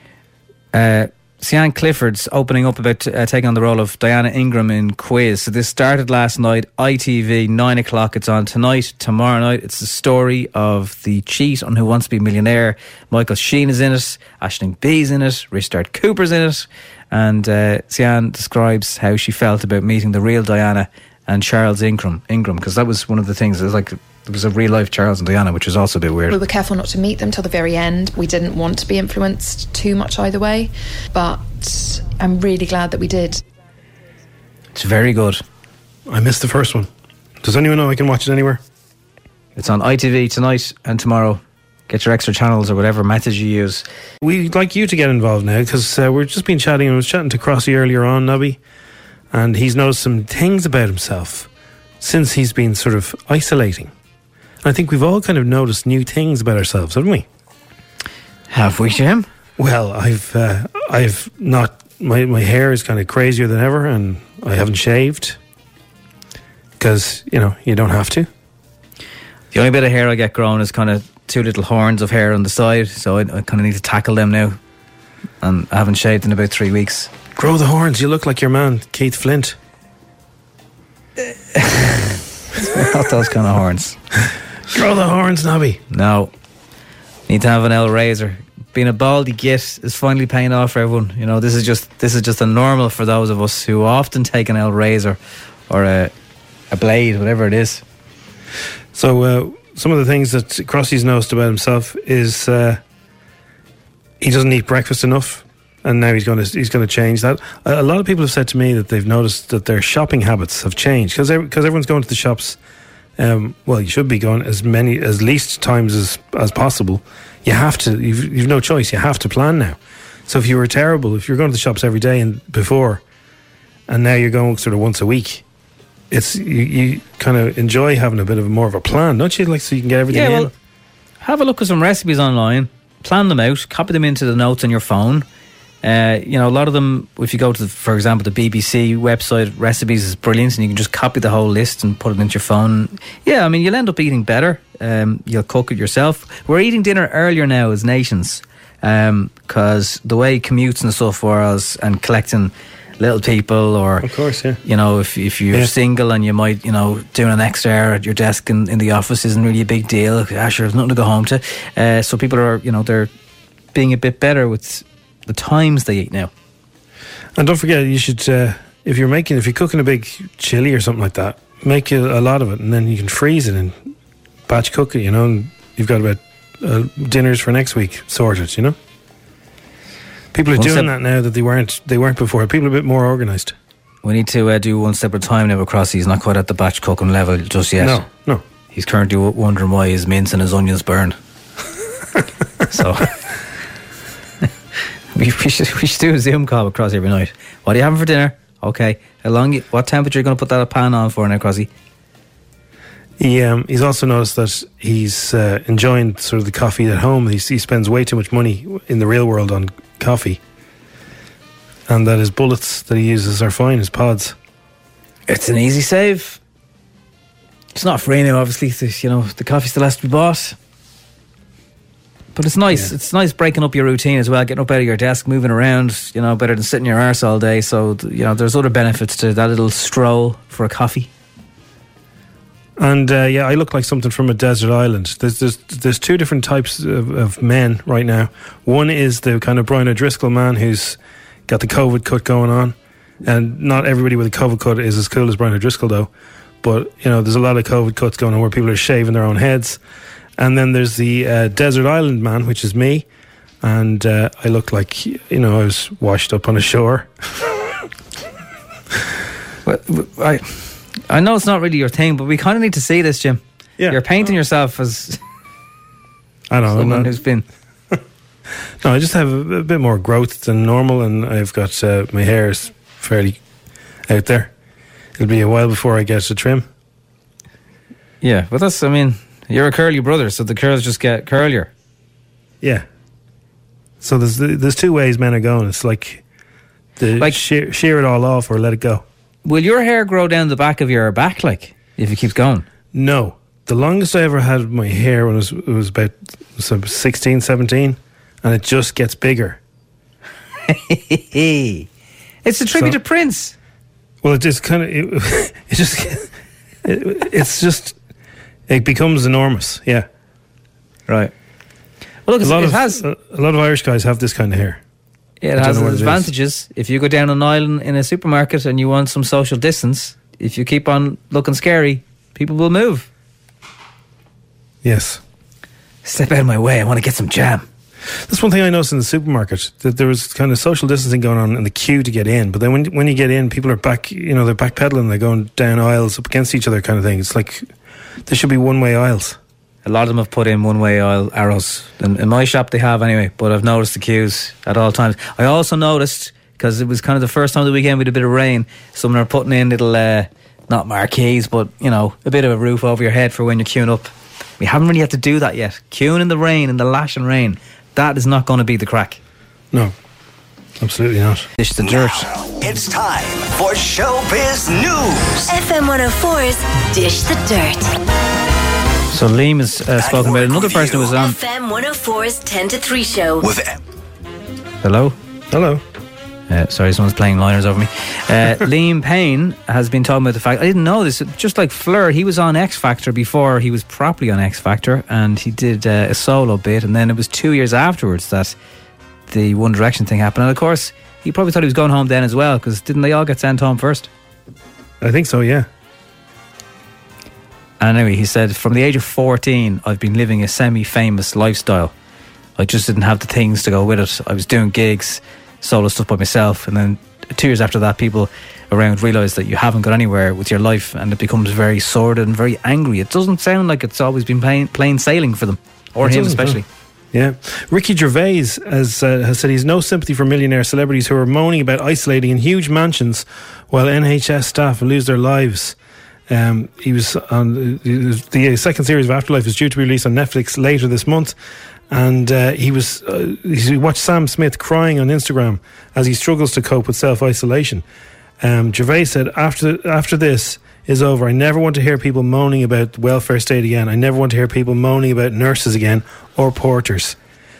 Uh, Sian Clifford's opening up about uh, taking on the role of Diana Ingram in Quiz. So this started last night, ITV, 9 o'clock. It's on tonight, tomorrow night. It's the story of the cheat on Who Wants to Be a Millionaire. Michael Sheen is in it, Ashton B's in it, Richard Cooper's in it. And uh, Sian describes how she felt about meeting the real Diana and Charles Ingram, Ingram, because that was one of the things. It was like, there was a real life Charles and Diana, which was also a bit weird. We were careful not to meet them till the very end. We didn't want to be influenced too much either way, but I'm really glad that we did. It's very good. I missed the first one. Does anyone know I can watch it anywhere? It's on ITV tonight and tomorrow. Get your extra channels or whatever methods you use. We'd like you to get involved now because uh, we've just been chatting. I was chatting to Crossy earlier on, Nobby, and he's noticed some things about himself since he's been sort of isolating. I think we've all kind of noticed new things about ourselves, haven't we? Have we, Jim? Well, I've uh, I've not my my hair is kind of crazier than ever, and I haven't shaved because you know you don't have to. The only bit of hair I get grown is kind of two little horns of hair on the side, so I, I kind of need to tackle them now. And I haven't shaved in about three weeks. Grow the horns. You look like your man, Keith Flint. Not those kind of horns. Grow the horns, Nobby. No. Need to have an L razor. Being a baldy git is finally paying off for everyone. You know, this is just this is just a normal for those of us who often take an L razor or a a blade, whatever it is. So uh, some of the things that Crossy's noticed about himself is uh, he doesn't eat breakfast enough, and now he's going to he's going to change that. A, a lot of people have said to me that they've noticed that their shopping habits have changed because because everyone's going to the shops. Um, well, you should be going as many as least times as as possible. You have to. You've, you've no choice. You have to plan now. So if you were terrible, if you're going to the shops every day and before, and now you're going sort of once a week, it's you, you kind of enjoy having a bit of a, more of a plan, don't you? Like so you can get everything. Yeah, in. well, have a look at some recipes online, plan them out, copy them into the notes on your phone. Uh, you know, a lot of them, if you go to, the, for example, the BBC website, recipes is brilliant, and you can just copy the whole list and put it into your phone. Yeah, I mean, you'll end up eating better. Um, you'll cook it yourself. We're eating dinner earlier now as nations because the way commutes and stuff was and collecting little people or of course, yeah. you know, if if you're Yeah. single and you might, you know, doing an extra hour at your desk in, in the office isn't really a big deal. Ah, sure, there's nothing to go home to. Uh, so people are, you know, they're being a bit better with the times they eat now. And don't forget, you should uh, if you're making if you're cooking a big chili or something like that, make a, a lot of it, and then you can freeze it and batch cook it. You know, and you've got about uh, dinners for next week sorted. You know, people are One doing step- that now that they weren't they weren't before. People are a bit more organised. We need to uh, do one step at a time now across. He's not quite at the batch cooking level just yet. No, no. He's currently w- wondering why his mince and his onions burn. so we, we, should, we should do a Zoom call with Crossy every night. What are you having for dinner? Okay. How long? You, what temperature you going to put that pan on for now, Crossy? He, um, he's also noticed that he's uh, enjoying sort of the coffee at home. He, he spends way too much money in the real world on coffee, and that his bullets that he uses are fine. His pods. It's an easy save. It's not free now, obviously. This, you know, the coffee still has to be bought. But it's nice. It's nice breaking up your routine as well, getting up out of your desk, moving around, you know, better than sitting in your arse all day. So, th- you know, there's other benefits to that little stroll for a coffee. And uh, yeah, I look like something from a desert island. There's there's, there's two different types of, of men right now. One is the kind of Brian O'Driscoll man who's got the COVID cut going on, and not everybody with a COVID cut is as cool as Brian O'Driscoll though. But you know, there's a lot of COVID cuts going on where people are shaving their own heads. And then there's the uh, desert island man, which is me, and uh, I look like you know I was washed up on a shore. But, but I, I know it's not really your thing, but we kind of need to see this, Jim. Yeah. You're painting yourself as I don't know. someone man. who's been. No, I just have a, a bit more growth than normal, and I've got uh, my hair is fairly out there. It'll be a while before I get a trim. Yeah, but that's, I mean, you're a curly brother, so the curls just get curlier. Yeah. So there's there's two ways men are going. It's like the like shear, shear it all off or let it go. Will your hair grow down the back of your back like if it keeps going? No. The longest I ever had my hair when it was, it was about so 16, 17, and it just gets bigger. it's a tribute to Prince. Well, it just kind of it, it just it, it's just it becomes enormous. Yeah, right. Well, look, a it's- lot it of has- a, a lot of Irish guys have this kind of hair. Yeah, I it don't has know what its is. advantages. If you go down an aisle in a supermarket and you want some social distance, if you keep on looking scary, people will move. Yes. Step out of my way. I want to get some jam. That's one thing I noticed in the supermarket that there was kind of social distancing going on in the queue to get in. But then when when you get in, people are back, you know, they're backpedaling, they're going down aisles up against each other, kind of thing. It's like there should be one way aisles. A lot of them have put in one way aisle arrows. In, in my shop, they have anyway, but I've noticed the queues at all times. I also noticed, because it was kind of the first time of the weekend with a bit of rain, someone are putting in little, uh, not marquees, but, you know, a bit of a roof over your head for when you're queuing up. We haven't really had to do that yet. Queuing in the rain, in the lashing rain, that is not going to be the crack. No, absolutely not. It's the dirt. It's time for Showbiz News. FM 104's Dish the Dirt. So Liam has uh, spoken about another person who was on. FM 104's 10 to 3 show. Hello? Hello? Uh, sorry, someone's playing liners over me. Uh, Liam Payne has been talking about the fact I didn't know this. Just like Fleur, he was on X Factor before he was properly on X Factor, and he did uh, a solo bit, and then it was two years afterwards that the One Direction thing happened. And of course, he probably thought he was going home then as well, because didn't they all get sent home first? I think so, yeah. And anyway, he said, from the age of 14, I've been living a semi famous lifestyle. I just didn't have the things to go with it. I was doing gigs, solo stuff by myself. And then two years after that, people around realize that you haven't got anywhere with your life and it becomes very sordid and very angry. It doesn't sound like it's always been plain, plain sailing for them, or It him doesn't, especially. Yeah. Ricky Gervais has, uh, has said he's no sympathy for millionaire celebrities who are moaning about isolating in huge mansions while NHS staff lose their lives. Um, he was on uh, the second series of Afterlife is due to be released on Netflix later this month, and uh, he was uh, he watched Sam Smith crying on Instagram as he struggles to cope with self isolation. Um, Gervais said, "After after this is over, I never want to hear people moaning about welfare state again. I never want to hear people moaning about nurses again or porters.